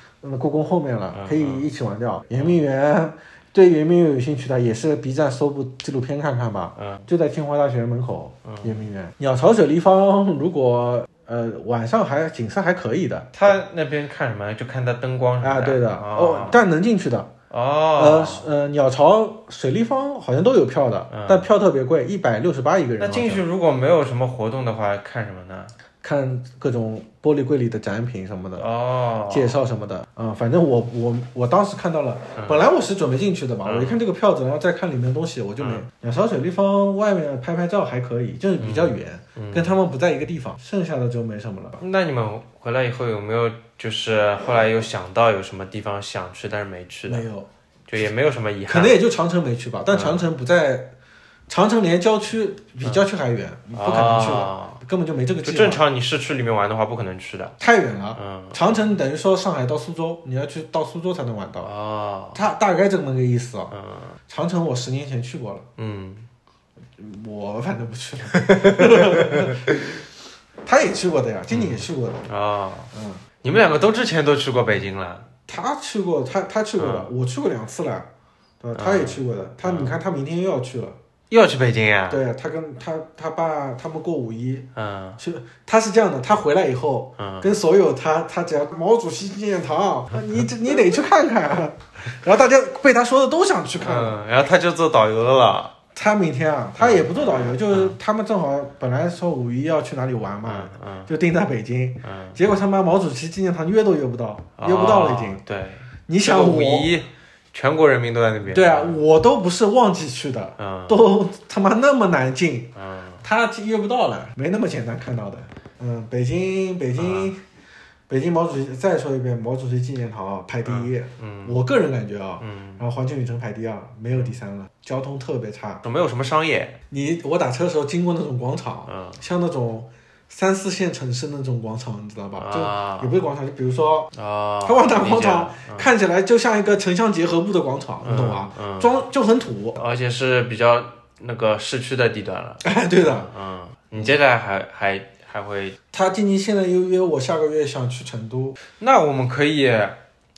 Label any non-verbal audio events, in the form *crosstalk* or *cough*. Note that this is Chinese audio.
嗯故宫后面了嗯，可以一起玩掉。圆明园，对圆明园有兴趣的，也是 B 站搜部纪录片看看吧。嗯就在清华大学门口，圆明园。鸟巢水立方，如果呃，晚上还景色还可以的他那边看什么？就看它灯光什么啊，对的哦但能进去的。哦，呃呃，鸟巢、水立方好像都有票的，嗯但票特别贵，一百六十八一个人那好像。进去如果没有什么活动的话，看什么呢？看各种玻璃柜里的展品什么的，哦，介绍什么的。啊、反正我我我当时看到了，嗯本来我是准备进去的嘛，嗯我一看这个票子，然后再看里面的东西，我就没。鸟巢、水立方外面拍拍照还可以，就是比较远，嗯，跟他们不在一个地方，剩下的就没什么了。那你们回来以后有没有就是后来有想到有什么地方想去但是没去的，哎没有，就也没有什么遗可憾能也就长城没去吧，但嗯长城不在，长城连郊区比郊区还远，你不可能去了，哦根本就没这个计就划。正常你市区里面玩的话不可能去的。太远了。嗯，长城等于说上海到苏州，你要去到苏州才能玩到，哦，它大概这么个意思啊。嗯长城我十年前去过了，嗯，我反正不去了。 *laughs* 他也去过的呀，嗯经理也去过的，哦，嗯，你们两个都之前都去过北京了。他去过，他他去过的，我去过两次了，对吧？嗯哎他也去过的，他你看他明天又要去了，又要去北京呀、对他跟他他爸他们过五一嗯去，他是这样的，他回来以后嗯，跟所有他他只要毛主席纪念堂，你这你得去看看，啊 *laughs* 然后大家被他说的都想去看。嗯，然后他就做导游了啦。他明天啊，他也不做导游，就是他们正好本来说五一要去哪里玩嘛，嗯就定在北京，嗯嗯，结果他妈毛主席纪念堂约都约不到，约不到了已经。哦。对，你这想个五我，一，全国人民都在那边。对啊，我都不是旺季去的，嗯都他妈那么难进，嗯，他约不到了，没那么简单看到的。嗯，北京，北啊京，北京毛主席再说一遍，毛主席纪念堂啊排第一，嗯我个人感觉啊，嗯，然后环球影城排第二，没有第三了，交通特别差。都没有什么商业。你我打车的时候经过那种广场，嗯，像那种三四线城市那种广场，你知道吧？就啊也不是广场，就比如说啊，它万达理解广场了嗯看起来就像一个城乡结合部的广场，你懂吧？嗯，装就很土。嗯而且是比较那个市区的地段了。哎， *laughs* 对的，嗯，你接下来还还还会，他静静现在又约我下个月想去成都，那我们可以